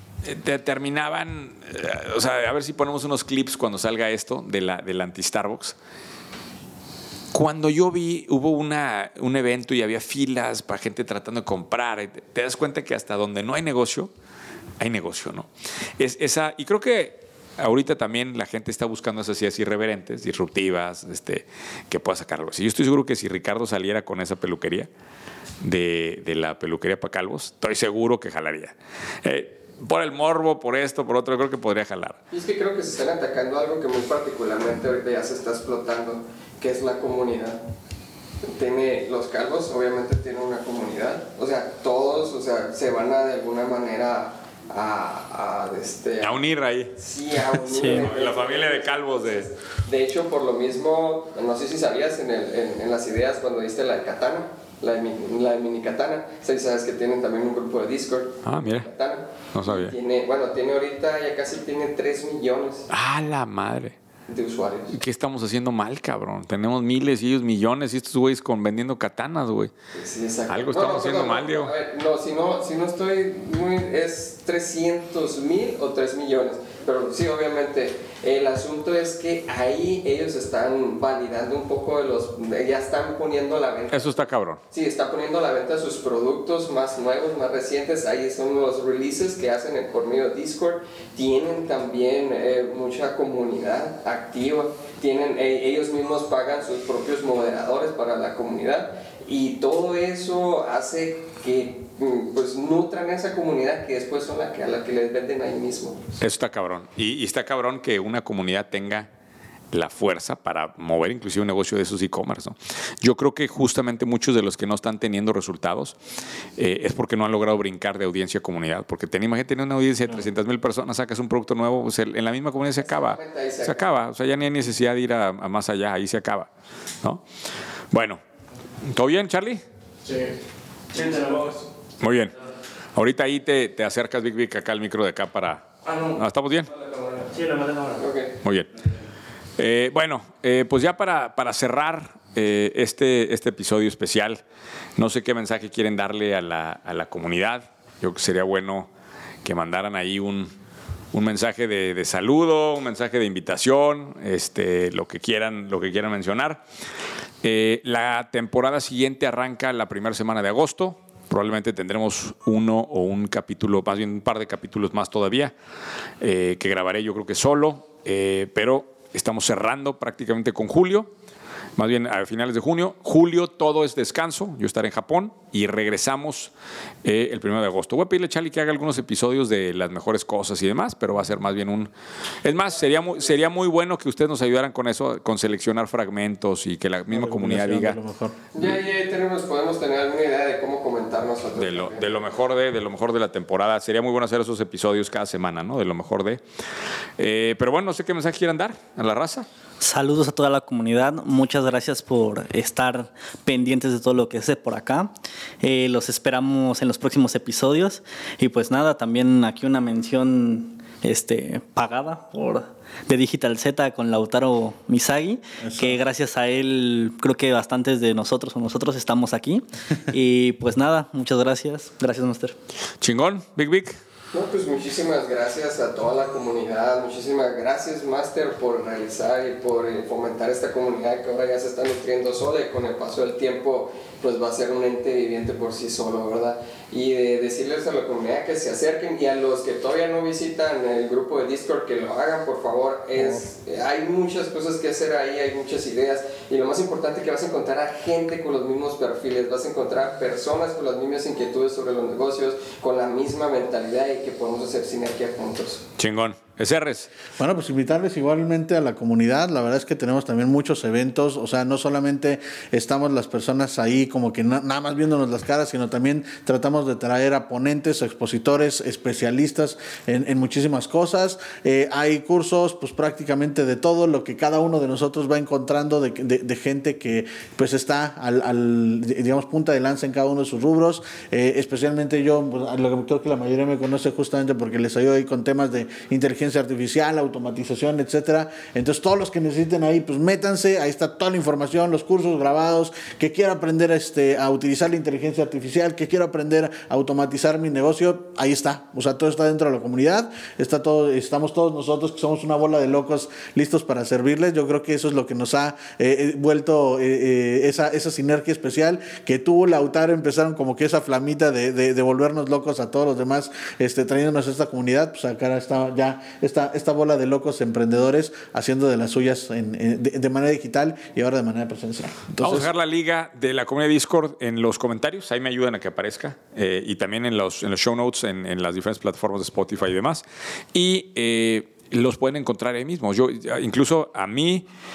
terminaban, o sea, a ver si ponemos unos clips cuando salga esto de la, del anti-Starbucks. Cuando yo vi, hubo una, un evento y había filas para gente tratando de comprar, te das cuenta que hasta donde no hay negocio, hay negocio, ¿no? Es, esa, y creo que ahorita también la gente está buscando esas ideas irreverentes, disruptivas, este, que pueda sacar algo Yo estoy seguro que si Ricardo saliera con esa peluquería de, de la peluquería para calvos, estoy seguro que jalaría. Eh, por el morbo, por esto, por otro, creo que podría jalar. Y es que creo que se están atacando algo que muy particularmente ahorita ya se está explotando que es la comunidad. Tiene, los calvos obviamente tienen una comunidad, o sea, todos, o sea, se van a de alguna manera a, a, este, a unir ahí. Sí, a unir. La familia de calvos de... De hecho, por lo mismo, no sé si sabías en, el, en, las ideas cuando diste la de katana, la de, la mini katana, sabes que tienen también un grupo de Discord. Ah, mira. No sabía. Tiene, bueno, tiene ahorita ya casi tiene 3 millones. Ah, la madre de usuarios. ¿Qué estamos haciendo mal, cabrón? Tenemos miles y ellos millones y estos güeyes con vendiendo katanas, güey. Sí, exacto. Algo estamos haciendo mal, Diego. no, si no, si no estoy muy... es 300 mil o 3 millones. Pero sí, obviamente, el asunto es que ahí ellos están validando un poco de los... Ya están poniendo la venta. Eso está cabrón. Sí, están poniendo a la venta sus productos más nuevos, más recientes. Ahí son los releases que hacen en por medio de Discord. Tienen también eh, mucha comunidad activa. Tienen, eh, ellos mismos pagan sus propios moderadores para la comunidad y todo eso hace que pues nutran esa comunidad que después son la que, a la que les venden ahí mismo. Eso está cabrón. Y, y está cabrón que una comunidad tenga la fuerza para mover inclusive un negocio de esos e-commerce. ¿no? Yo creo que justamente muchos de los que no están teniendo resultados eh, es porque no han logrado brincar de audiencia a comunidad. Porque ten, imagínate tener una audiencia de 300 mil personas, sacas un producto nuevo, en la misma comunidad se acaba. Se acaba. O sea, ya ni hay necesidad de ir a, más allá, ahí se acaba. ¿no? Bueno, ¿todo bien, Charlie? Sí. Muy bien. Ahorita ahí te, te acercas, Big Big, acá al micro de acá para... Ah, no. Ah, ¿Estamos bien? Sí, la. Okay. Muy bien. Eh, bueno, eh, pues ya para, para cerrar eh, este, este episodio especial, no sé qué mensaje quieren darle a la, a la comunidad. Yo creo que sería bueno que mandaran ahí un, un mensaje de, de, saludo, un mensaje de invitación, este, lo, que quieran, lo que quieran mencionar. Eh, la temporada siguiente arranca la primera semana de agosto. Probablemente tendremos uno o un capítulo, más bien un par de capítulos más todavía, eh, que grabaré yo creo que solo, eh, pero estamos cerrando prácticamente con julio más bien a finales de junio. Julio todo es descanso, yo estaré en Japón y regresamos eh, el primero de agosto. Voy a pedirle a Charlie que haga algunos episodios de las mejores cosas y demás, pero va a ser más bien un... Es más, sería muy, sería muy bueno que ustedes nos ayudaran con eso, con seleccionar fragmentos y que la misma comunidad diga... Ya, ya tenemos, podemos tener alguna idea de cómo comentar nosotros. De lo, de lo, mejor de, de lo mejor de la temporada. Sería muy bueno hacer esos episodios cada semana, ¿no? De lo mejor de... Eh, pero bueno, no sé qué mensaje quieran dar a la raza. Saludos a toda la comunidad. Muchas gracias por estar pendientes de todo lo que sé por acá. Eh, los esperamos en los próximos episodios. Y pues nada, también aquí una mención este, pagada por de Digital Z con Lautaro Misagi, Eso. que gracias a él creo que bastantes de nosotros o nosotros estamos aquí. y pues nada, muchas gracias. Gracias, Master. Chingón, Big Big. No, pues muchísimas gracias a toda la comunidad, muchísimas gracias Master por realizar y por fomentar esta comunidad que ahora ya se está nutriendo sola y con el paso del tiempo pues va a ser un ente viviente por sí solo, ¿verdad? Y de decirles a la comunidad que se acerquen y a los que todavía no visitan el grupo de Discord que lo hagan, por favor. Es, oh. Hay muchas cosas que hacer ahí, hay muchas ideas y lo más importante es que vas a encontrar a gente con los mismos perfiles, vas a encontrar personas con las mismas inquietudes sobre los negocios, con la misma mentalidad y que podemos hacer sinergia juntos. Chingón. SRs. Bueno, pues invitarles igualmente a la comunidad. La verdad es que tenemos también muchos eventos. O sea, no solamente estamos las personas ahí como que na nada más viéndonos las caras, sino también tratamos de traer a ponentes, expositores, especialistas en, muchísimas cosas. Eh, hay cursos, pues prácticamente de todo lo que cada uno de nosotros va encontrando de, gente que pues está al, al, digamos, punta de lanza en cada uno de sus rubros. Eh, especialmente yo, pues, creo que la mayoría me conoce justamente porque les ayudo ahí con temas de inteligencia artificial, automatización, etcétera. Entonces, todos los que necesiten ahí, pues métanse, ahí está toda la información, los cursos grabados, que quiero aprender este, a utilizar la inteligencia artificial, que quiero aprender a automatizar mi negocio, ahí está. O sea, todo está dentro de la comunidad, está todo, estamos todos nosotros que somos una bola de locos listos para servirles. Yo creo que eso es lo que nos ha eh, vuelto eh, eh, esa, sinergia especial que tú, Lautaro, empezaron como que esa flamita de, de, de volvernos locos a todos los demás, este, trayéndonos a esta comunidad, pues acá está ya esta, esta bola de locos emprendedores haciendo de las suyas en, en, de, de, manera digital y ahora de manera presencial. Entonces, Vamos a dejar la liga de la comunidad Discord en los comentarios, ahí me ayudan a que aparezca, eh, y también en los, en los show notes, en, en, las diferentes plataformas de Spotify y demás. Y eh, los pueden encontrar ahí mismo. Yo, incluso a mí,